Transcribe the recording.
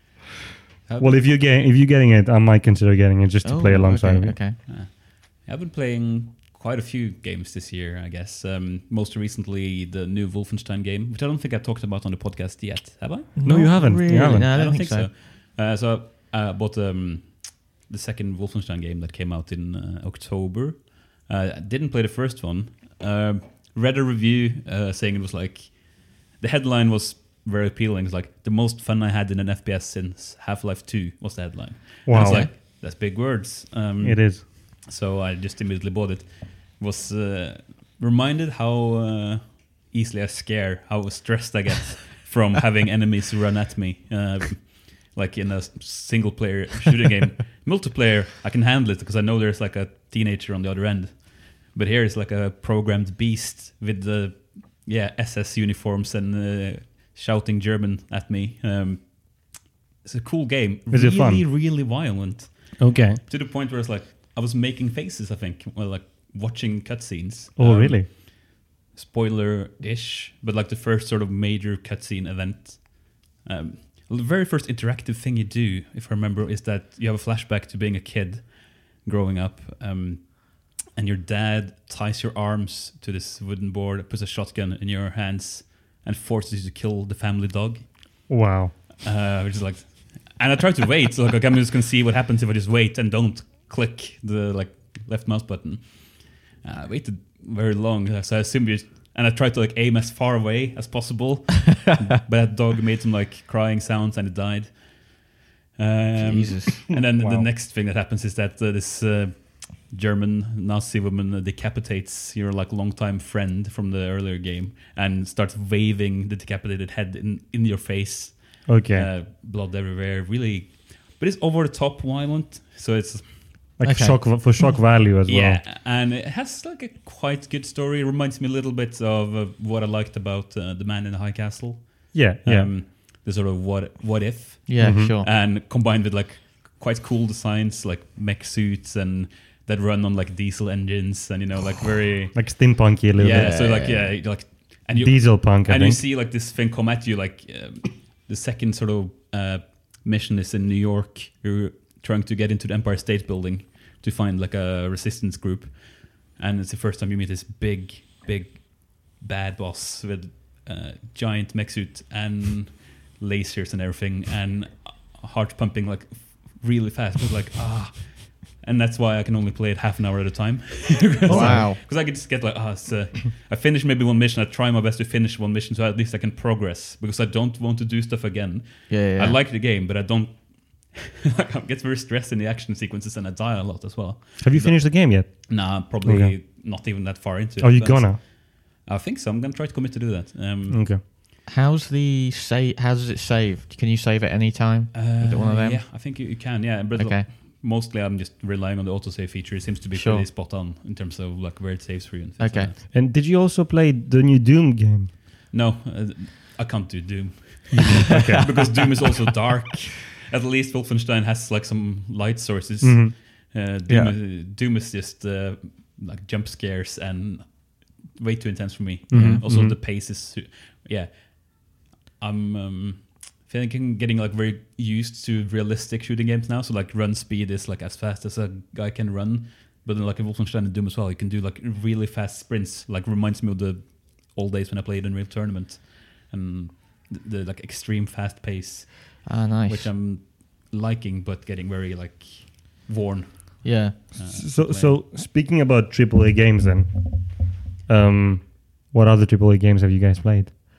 Well, if you get if you're getting it, I might consider getting it just to Oh, play alongside okay, of it. Okay. I've been playing quite a few games this year, I guess. Um, most recently, the new Wolfenstein game, which I don't think I talked about on the podcast yet, have I? No, you Not haven't. You Really? haven't. No, I don't, think, so. Uh, so I uh, bought um, the second Wolfenstein game that came out in uh, October. Uh, I didn't play the first one. Um read a review uh, saying it was like the headline was very appealing. It's like the most fun I had in an FPS since Half Life Two was the headline. And I was Wow. like, that's big words. Um, It is. so I just immediately bought it. Was uh, reminded how uh, easily I scare, how stressed I get from having enemies run at me. Uh, like in a s- single player shooting game, multiplayer I can handle it because I know there's like a teenager on the other end. But here it's like a programmed beast with the yeah SS uniforms and uh, shouting German at me. Um, it's a cool game. Is it really, fun? really violent Okay. to the point where it's like I was making faces. I think, well, like watching cutscenes. Oh, Um, really? spoiler ish, but like the first sort of major cutscene event. Um, the very first interactive thing you do, if I remember, is that you have a flashback to being a kid growing up, um, and your dad ties your arms to this wooden board, puts a shotgun in your hands, and forces you to kill the family dog. Wow. Uh, which is like, and I tried to wait. So like, okay, I'm just gonna see what happens if I just wait and don't click the like left mouse button. Uh, I waited very long, so I assumed you. And I tried to like aim as far away as possible, but that dog made some like crying sounds and it died. Um, Jesus. And then the Wow. next thing that happens is that uh, this uh, German Nazi woman uh, decapitates your like longtime friend from the earlier game and starts waving the decapitated head in, in your face Okay. uh, blood everywhere. Really, but it's over the top violent. So it's like okay. shock for shock value as well. yeah, and it has like a quite good story. It reminds me a little bit of uh, what I liked about uh, the Man in the High Castle. Yeah. Yeah. Oh. Um, the sort of what what if, Yeah, Mm-hmm. sure. and combined with like quite cool designs like mech suits and that run on like diesel engines and you know like very like steampunky a little yeah. bit. So like yeah, like and you Diesel punk. I and you think. see like this thing come at you like um, the second sort of uh, mission is in new york you're trying to get into the empire state building to find like a resistance group and it's the first time you meet this big big bad boss with uh, giant mech suit and lasers and everything and heart pumping like really fast but like ah and that's why I can only play it half an hour at a time. Oh, Wow. Because I could just get like, ah, it's, uh, I finish maybe one mission. I try my best to finish one mission, so at least I can progress. Because I don't want to do stuff again. Yeah, yeah. I like the game, but I don't. like, I get very stressed in the action sequences, and I die a lot as well. Have you finished the game yet? Nah, probably Okay. not even that far into. it, Oh, Are you but gonna? I think so. I'm gonna try to commit to do that. Um, Okay. How's the save? How does it save? Can you save at any time? Mm. Is it one of them? Yeah, I think you, you can. Yeah, but Okay. mostly I'm just relying on the autosave feature. It seems to be Sure. pretty spot on in terms of like where it saves for you. And things Okay. Like that. And did you also play the new Doom game? No, uh, I can't do Doom. because Doom is also dark. At least Wolfenstein has like some light sources. Mm-hmm. Uh, Doom, is, Doom is just uh, like jump scares and way too intense for me. Uh, also, the pace is, too- yeah. I'm um, thinking getting like very used to realistic shooting games now. So like run speed is like as fast as a guy can run. But then like in Wolfenstein and Doom as well, you can do like really fast sprints. Like reminds me of the old days when I played in real tournament, and the, the like extreme fast pace, Ah, nice. which um, I'm liking, but getting very like worn. yeah. Uh, So, playing. so speaking about AAA games, then, um, what other AAA games have you guys played?